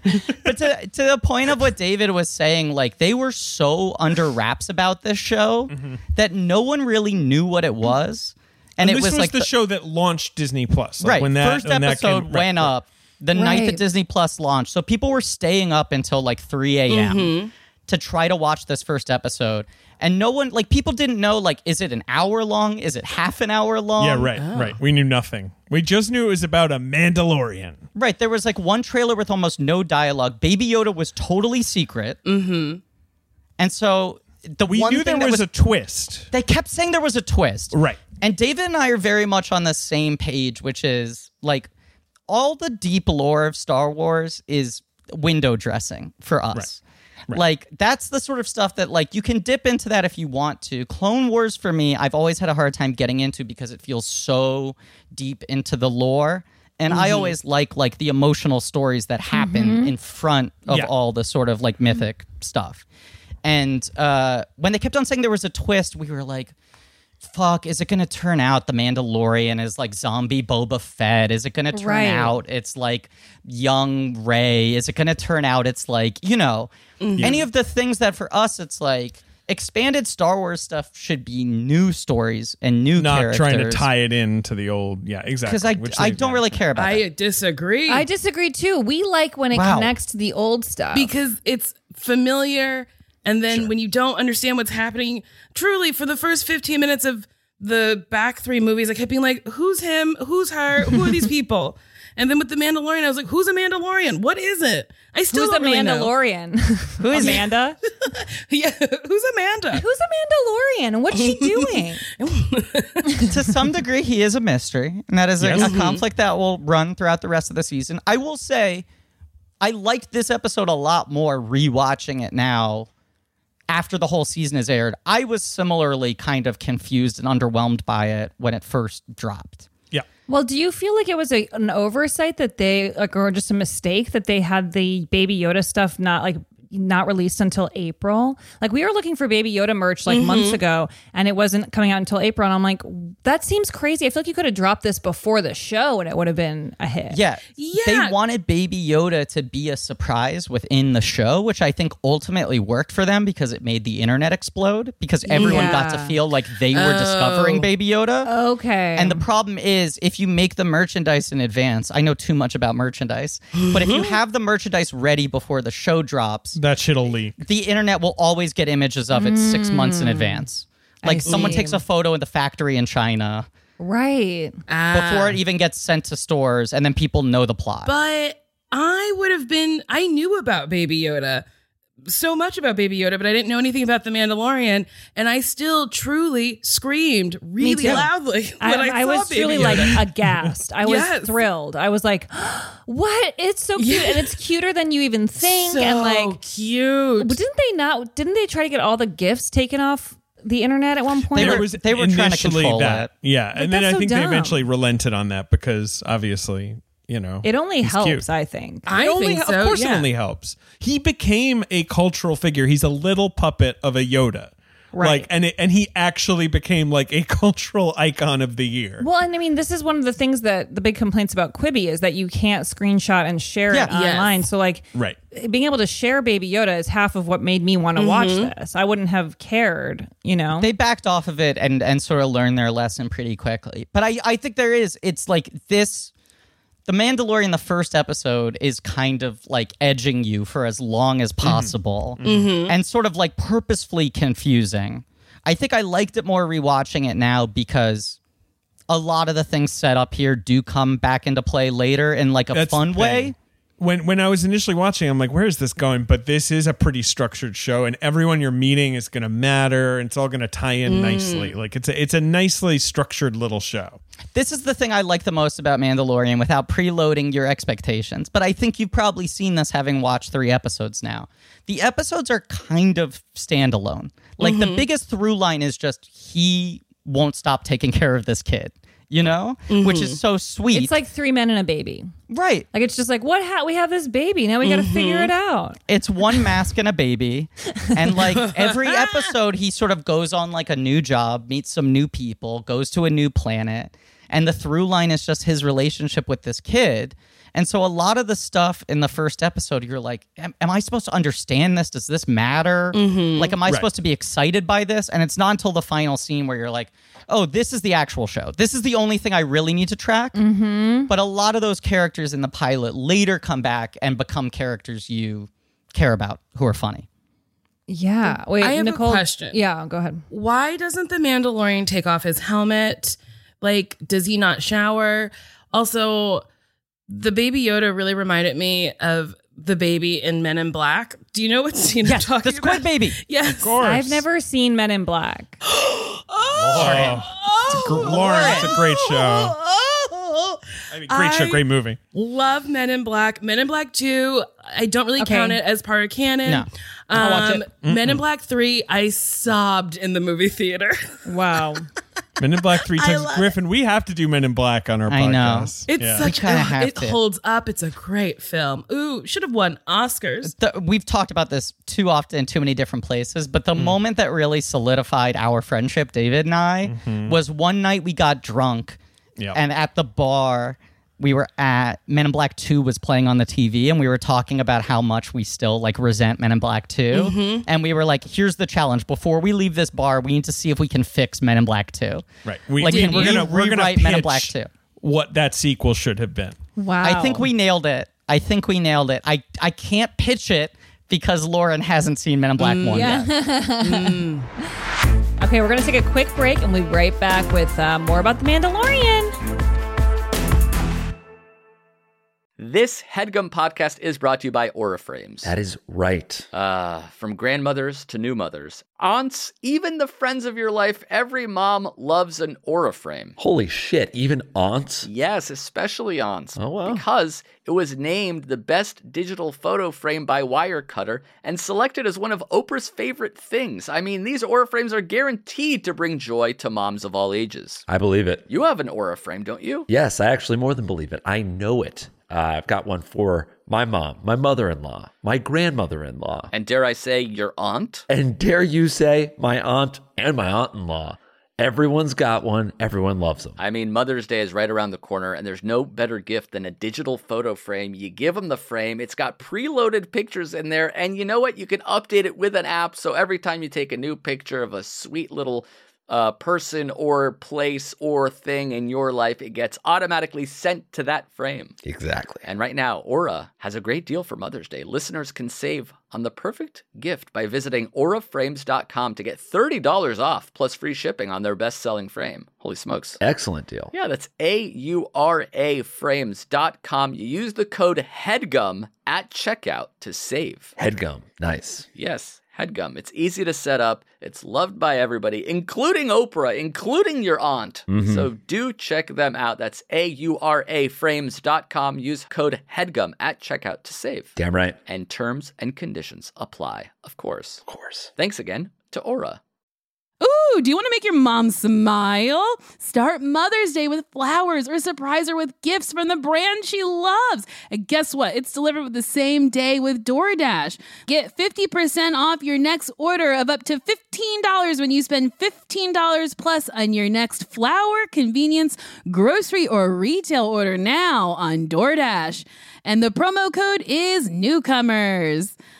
but to, to the point of what David was saying, like they were so under wraps about this show Mm-hmm. that no one really knew what it was, and, it this was, like the, show that launched Disney Plus. Like, right when that first when that episode came- right, went right. up the night Right. that Disney Plus launched, so people were staying up until like 3 a.m. to try to watch this first episode, and no one like people didn't know like is it an hour long, is it half an hour long? Yeah, right, Oh. right. We knew nothing. We just knew it was about a Mandalorian. Right. There was like one trailer with almost no dialogue. Baby Yoda was totally secret. Mm-hmm. And so the We one knew thing there was, that was a twist. they kept saying there was a twist. Right. And David and I are very much on the same page, which is like all the deep lore of Star Wars is window dressing for us. Like that's the sort of stuff that like you can dip into that if you want to. Clone Wars for me, I've always had a hard time getting into because it feels so deep into the lore. And I Mm-hmm. always like like the emotional stories that happen in front of Yeah. all the sort of like mythic stuff. And uh, when they kept on saying there was a twist, we were like, fuck, is it going to turn out the Mandalorian is like zombie Boba Fett? Is it going to turn Right. out it's like young Ray? Is it going to turn out it's like, you know, any of the things that for us it's like, expanded Star Wars stuff should be new stories and new Not characters. trying to tie it into the old. Yeah, exactly. because I, which I they- don't yeah. really care about. I that. disagree. I disagree too. We like when it Wow. connects to the old stuff. because it's familiar and then when you don't understand what's happening truly for the first 15 minutes of the back three movies i kept being like who's him who's her who are these people and then with the mandalorian i was like who's a mandalorian what is it i still who's a don't really know. Mandalorian? Who is Amanda? yeah who's amanda Who's a Mandalorian? and What's she doing? to some degree, he is a mystery, and that is a, Yes. a conflict that will run throughout the rest of the season. I will say, I liked this episode a lot more rewatching it now. After the whole season is aired, I was similarly kind of confused and underwhelmed by it when it first dropped. Yeah. well, do you feel like it was a, an oversight that they like, or just a mistake that they had the Baby Yoda stuff not like not released until April? Like we were looking for Baby Yoda merch like months Mm-hmm. ago, and it wasn't coming out until April. And I'm like, that seems crazy. I feel like you could have dropped this before the show, and it would have been a hit. Yeah. Yeah. They wanted Baby Yoda to be a surprise within the show, which I think ultimately worked for them because it made the internet explode because everyone got to Yeah. Oh. feel like they were discovering Baby Yoda. Okay. And the problem is, if you make the merchandise in advance, I know too much about merchandise, but if you have the merchandise ready before the show drops, That shit'll leak. the internet will always get images of it six months in advance. Like someone see. takes a photo in the factory in China right. Ah. before it e- even gets sent to stores, and then people know the plot. but i would have been i knew about baby yoda so much about baby yoda but i didn't know anything about the mandalorian and i still truly screamed really too. loudly when i, I, I saw was baby truly Yoda. like aghast. I was Yes. thrilled. I was like, "What? It's so cute, and it's cuter than you even think." and like, cute. didn't they not? Didn't they try to get all the gifts taken off the internet at one point? They There were- was they were trying to initially control that. Yeah, and then I that's so think they dumb. eventually relented on that because obviously, you know, it only he's helps, cute. I think. I It only, think so. of course, yeah. it only helps. He became a cultural figure. He's a little puppet of a Yoda, Right. Like, and it, and he actually became like a cultural icon of the year. Well, and I mean, this is one of the things that the big complaints about Quibi is that you can't screenshot and share it Yeah. Yes. online. So, like, Right. being able to share Baby Yoda is half of what made me want to watch Mm-hmm. this. I wouldn't have cared, you know? they backed off of it and and sort of learned their lesson pretty quickly. But I I think there is it's like this the Mandalorian the first episode is kind of like edging you for as long as possible and sort of like purposefully confusing. I think I liked it more rewatching it now because a lot of the things set up here do come back into play later in like a That's fun the way. thing. When when I was initially watching, I'm like, where is this going? But this is a pretty structured show, and everyone you're meeting is going to matter, and it's all going to tie in nicely. Like it's a it's a nicely structured little show. This is the thing I like the most about Mandalorian without preloading your expectations. But I think you've probably seen this having watched three episodes now. The episodes are kind of standalone. Like Mm-hmm. the biggest through line is just he won't stop taking care of this kid, you know? Which is so sweet. Mm-hmm. it's like three men and a baby. right. Like it's just like what hat we have this baby now we got to Mm-hmm. figure it out. it's one mask and a baby and like every episode he sort of goes on like a new job meets some new people goes to a new planet and the through line is just his relationship with this kid and so a lot of the stuff in the first episode you're like am, am i supposed to understand this does this matter like am i supposed to be excited by this and it's not until the final scene where you're like oh this is the actual show this is the only thing i really need to track but a lot of those characters in the pilot later come back and become characters you care about who are funny. Yeah. Wait, I have a Nicole. question. Yeah, go ahead. Why doesn't the Mandalorian take off his helmet? Like, does he not shower? Also, the baby Yoda really reminded me of the baby in Men in Black. Do you know what scene I'm talking The squid about? baby. Yes. I've never seen Men in Black. Lauren, it's a, gr- Lauren, it's a great show. Oh, I mean, great I- show, great movie. love Men in Black. Men in Black 2, I don't really count it as part of canon. No. I'll watch Um, it. Men in Black 3, I sobbed in the movie theater. Wow. Men in Black three times. love Griffin, we have to do Men in Black on our I know. podcast. It's Yeah. such kinda ugh, have it to. holds up. It's a great film. Ooh, should have won Oscars. The- we've talked about this too often in too many different places, but the moment that really solidified our friendship, David and I, was one night we got drunk Yeah. and at the bar. we were at Men in Black 2 was playing on the TV and we were talking about how much we still like resent Men in Black 2 and we were like here's the challenge before we leave this bar we need to see if we can fix Men in Black 2 Right. We, like we, can we're we gonna we're gonna rewrite Men in pitch Black 2 What that sequel should have been. Wow. I think we nailed it I think we nailed it I I can't pitch it because Lauren hasn't seen Men in Black Mm, 1 yet Okay, we're going to take a quick break and we'll be right back with uh, more about The Mandalorian. This headgum podcast is brought to you by Auraframes. That is right. Uh, from grandmothers to new mothers, aunts, even the friends of your life, every mom loves an aura frame. Holy shit, even aunts? Yes, especially aunts. Oh, wow. Because it was named the best digital photo frame by Wirecutter and selected as one of Oprah's favorite things. I mean, these aura frames are guaranteed to bring joy to moms of all ages. I believe it. You have an aura frame, don't you? Yes, I actually more than believe it. I know it. Uh, I've got one for my mom, my mother in law, my grandmother in law, And dare I say, your aunt? and dare you say, my aunt and my aunt in law. Everyone's got one, everyone loves them. I mean, Mother's Day is right around the corner, and there's no better gift than a digital photo frame. You give them the frame, it's got preloaded pictures in there, and you know what? You can update it with an app. So every time you take a new picture of a sweet little uh, person or place or thing in your life, it gets automatically sent to that frame. Exactly. And right now, Aura has a great deal for Mother's Day. Listeners can save on the perfect gift by visiting auraframes.com to get $30 off plus free shipping on their best selling frame. Holy smokes. Excellent deal. Yeah, that's A U R A frames.com. You use the code HEADGUM at checkout to save. Headgum. Nice. Yes, HEADGUM. It's easy to set up, it's loved by everybody, including Oprah, including your aunt. So do check them out. That's A U R A frames.com. Use code HEADGUM at checkout to save. Damn right. And terms and conditions apply, of course. Of course. Thanks again to Aura. Ooh, do you want to make your mom smile? Start Mother's Day with flowers or surprise her with gifts from the brand she loves. And guess what? It's delivered with the same day with DoorDash. Get 50% off your next order of up to $15 when you spend $15 plus on your next flower, convenience, grocery, or retail order now on DoorDash. And the promo code is newcomers.